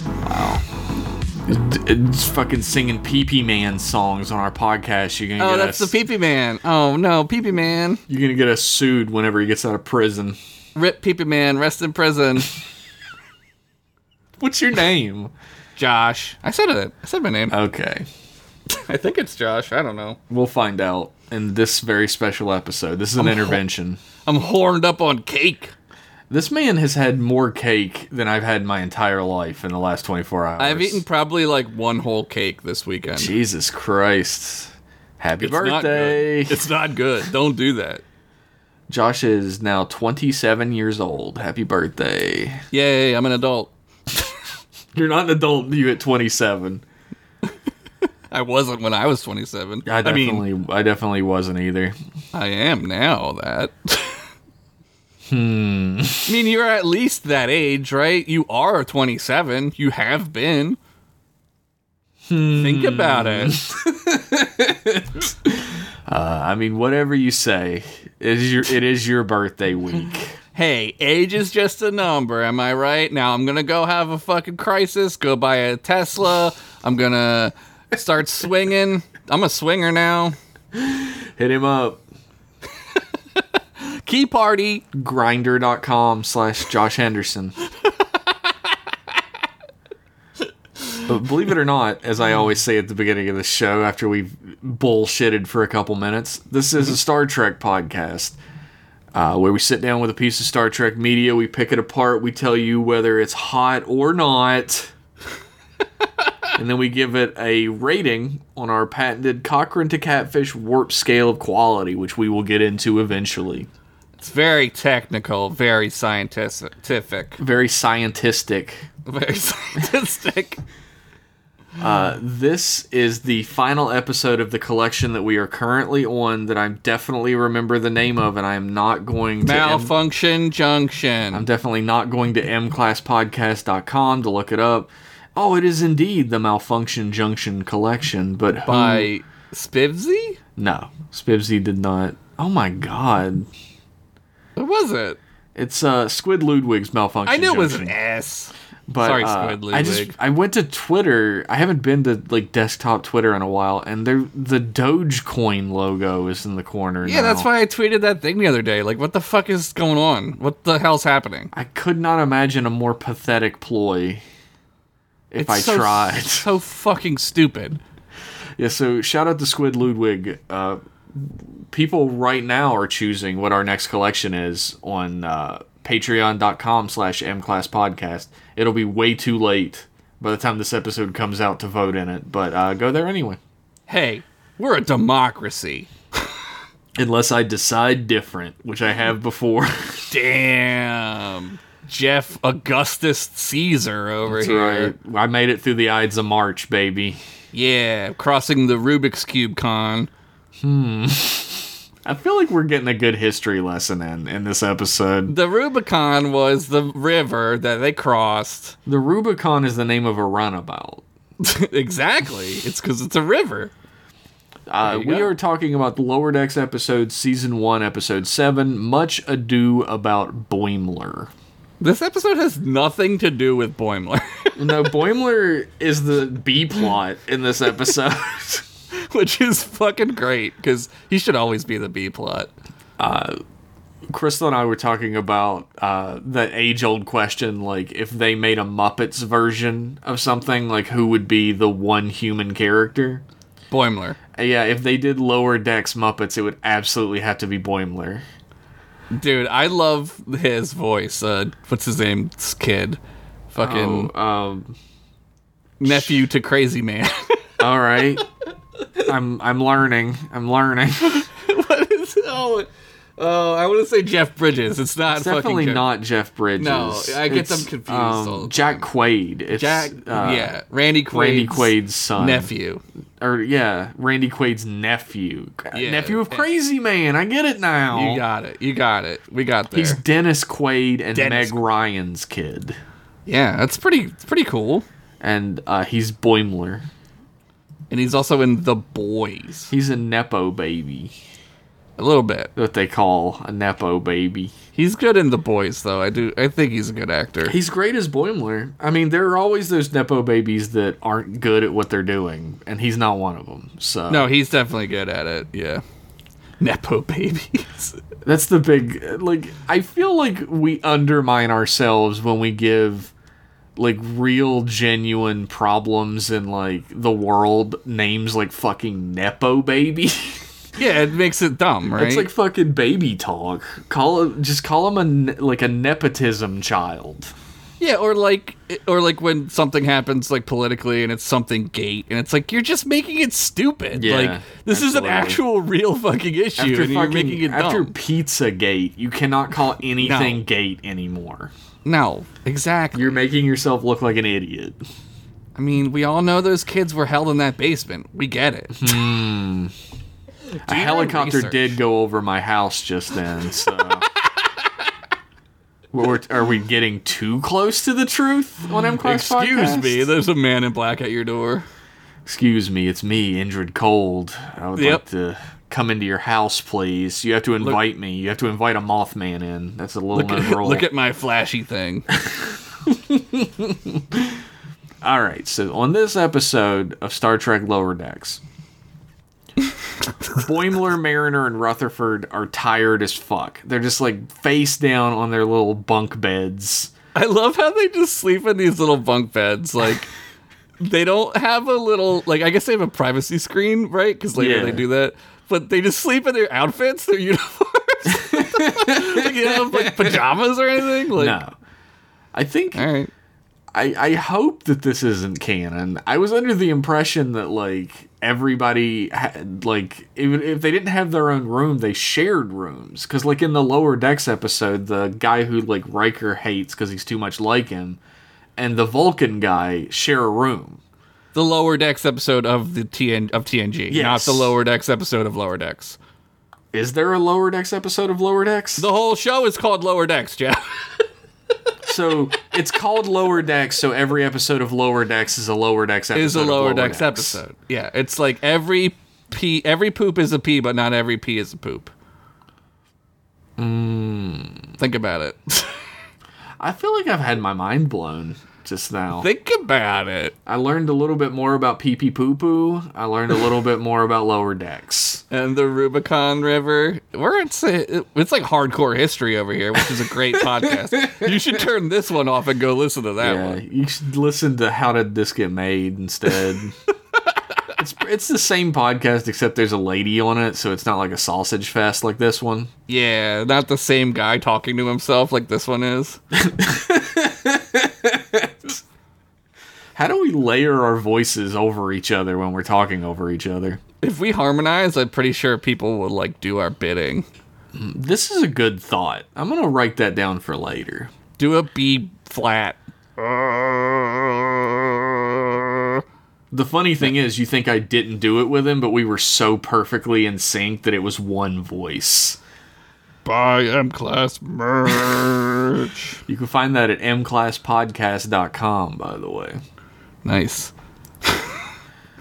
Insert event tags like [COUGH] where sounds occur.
It's fucking singing Pee Pee Man songs on our podcast. You're gonna Oh, get that's the us, Peepee Man. Oh no, Peepee Man. You're gonna get us sued whenever he gets out of prison. Rip Peepee Man. Rest in prison. What's your name? [LAUGHS] Josh. I said it. I said my name. okay, I think it's Josh. I don't know. we'll find out in this very special episode. This is an intervention. I'm horned up on cake. This man has had more cake than I've had in my entire life in the last 24 hours. I've eaten probably like one whole cake this weekend. Jesus Christ. Happy It's not birthday. good. It's not good. Don't do that. Josh is now 27 years old. Happy birthday. Yay! I'm an adult. You're not an adult, you at 27. I wasn't when I was 27. I mean, definitely I, definitely wasn't either. I am now that. [LAUGHS] hmm. I mean, you're at least that age, right? You are 27. You have been. Think about it. Uh, I mean, whatever you say, it is your it is your birthday [LAUGHS] week. [LAUGHS] hey, age is just a number, am I right? Now I'm gonna go have a fucking crisis, go buy a Tesla. I'm gonna start swinging. I'm a swinger now. Hit him up. Key party. Grinder.com slash Josh Henderson. but believe it or not, as I always say at the beginning of the show, after we've bullshitted for a couple minutes, this is a Star Trek podcast. uh, where we sit down with a piece of Star Trek media, we pick it apart, we tell you whether it's hot or not, and then we give it a rating on our patented Cochrane to Catfish warp scale of quality, which we will get into eventually. It's very technical, very scientific, [LAUGHS] Very scientistic. very scientific. Uh, this is the final episode of the collection that we are currently on that I definitely remember the name of, and I am not going to. em- Malfunction junction. I'm definitely not going to mclasspodcast.com to look it up. Oh, it is indeed the Malfunction Junction collection, but who- by Spivsy? no, Spivsy did not. Oh my God, What was it? it's uh, Squid Ludwig's Malfunction. I knew it was Junction, an S. But, Sorry, uh, Squid I just Ludwig. I went to Twitter. I haven't been to like desktop Twitter in a while, and there the Dogecoin logo is in the corner. Yeah, that's now. why I tweeted that thing the other day. Like, what the fuck is going on? What the hell's happening? I could not imagine a more pathetic ploy. If I so, tried, [LAUGHS] [LAUGHS] So fucking stupid. Yeah, so shout out to Squid Ludwig. Uh, people right now are choosing what our next collection is on uh, patreon.com slash mclasspodcast. It'll be way too late by the time this episode comes out to vote in it, but uh, go there anyway. Hey, we're a democracy. Unless I decide different, which I have before. [LAUGHS] Damn. Jeff Augustus Caesar over here. right. I made it through the Ides of March, baby. Yeah, crossing the Rubik's Cube con. I feel like we're getting a good history lesson in in this episode. The Rubicon was the river that they crossed. [LAUGHS] The Rubicon is the name of a runabout. exactly. It's because it's a river. Uh, you we go. are talking about the Lower Decks episode, season one, episode seven. Much ado about Boimler. This episode has nothing to do with Boimler, [LAUGHS] No, Boimler is the B plot in this episode. [LAUGHS] which is fucking great because he should always be the B plot. Crystal and I were talking about uh, that age old question like, if they made a Muppets version of something, like, who would be the one human character? Boimler. Uh, Yeah, if they did Lower Decks Muppets, it would absolutely have to be Boimler. Dude, I love his voice. Uh, what's his name? This kid. Fucking Um, nephew to Crazy Man. [LAUGHS] all right. I'm, I'm learning. I'm [LAUGHS] learning. what is Oh, oh, I want to say Jeff Bridges. It's not It's fucking definitely Jeff- not Jeff Bridges. No, I get It's, um, them confused all the Jack Quaid. It's, Jack. uh, yeah, Randy Quaid's Randy Quaid's son. nephew. Or yeah, Randy Quaid's nephew. Yeah. nephew of Crazy Man. I get it now. You got it. You got it. We got there. Oh. He's Dennis Quaid and Dennis Meg Ryan's kid, yeah, that's pretty. It's pretty cool. and uh, he's Boimler. and he's also in The Boys. He's a nepo baby. A little bit. What they call a nepo baby. He's good in The Boys, though. I do. I think he's a good actor. He's great as Boimler. I mean, there are always those nepo babies that aren't good at what they're doing, and he's not one of them. So No, he's definitely good at it. Yeah. Nepo [LAUGHS] babies. That's the big like I feel like we undermine ourselves when we give like real genuine problems in like the world names like fucking nepo baby. [LAUGHS] yeah, it makes it dumb, right? it's like fucking baby talk. Call it just call him a ne- like a nepotism child. yeah, or like, or like when something happens like politically and it's something gate, and it's like you're just making it stupid. Yeah, like this is an absolutely. actual real fucking issue, and you're fucking- making it dumb. after Pizza Gate, you cannot call anything gate anymore. no, exactly. You're making yourself look like an idiot. I mean, we all know those kids were held in that basement. We get [LAUGHS] it. A your helicopter research. did go over my house just then, [LAUGHS] so. We're- are we getting too close to the truth on M Class Excuse Podcast? me, there's a man in black at your door. Excuse me, it's me, Indrid Cold. I would Yep. like to come into your house, please. You have to invite me. You have to invite a Mothman in. That's a little Look known at, rule. [LAUGHS] look at my flashy thing. All right, so on this episode of Star Trek Lower Decks, Boimler, Mariner, and Rutherford are tired as fuck. They're just like face down on their little bunk beds. I love how they just sleep in these little bunk [LAUGHS] beds. Like they don't have a little like I guess they have a privacy screen, right? Because later Yeah. they do that. But they just sleep in their outfits, [LAUGHS] their uniforms. like you don't have like pajamas or anything. Like No. I think all right. I, I hope that this isn't canon. I was under the impression that like everybody had like even if they didn't have their own room, they shared rooms. Because like in the lower decks episode, the guy who like Riker hates because he's too much like him, and the Vulcan guy share a room. The lower decks episode of the TN of TNG. Not Yes. the lower decks episode of Lower Decks. Is there a lower decks episode of lower decks? The whole show is called Lower Decks, Jeff. so it's called lower decks. So every episode of lower decks is a lower decks episode. Is a of lower decks, Decks. episode. Yeah. It's like every pee every poop is a pee, but not every pee is a poop. Hmm. Think about it. [LAUGHS] I feel like I've had my mind blown just now. Think about it. I learned a little bit more about pee pee poo poo. I learned a little bit more about lower decks. And the Rubicon River. We're it's it's like hardcore history over here, which is a great [LAUGHS] podcast. You should turn this one off and go listen to that Yeah, one. you should listen to how did this get made [LAUGHS] instead. it's it's the same podcast except there's a lady on it, so it's not like a sausage fest like this one. Yeah, not the same guy talking to himself like this one is. How do we layer our voices over each other when we're talking over each other? If we harmonize, I'm pretty sure people will like do our bidding. This is a good thought. I'm gonna write that down for later. Do a B flat. The funny thing is, you think I didn't do it with him, but we were so perfectly in sync that it was one voice. Buy M class merch. You can find that at mclasspodcast.com, by the way. [LAUGHS] nice.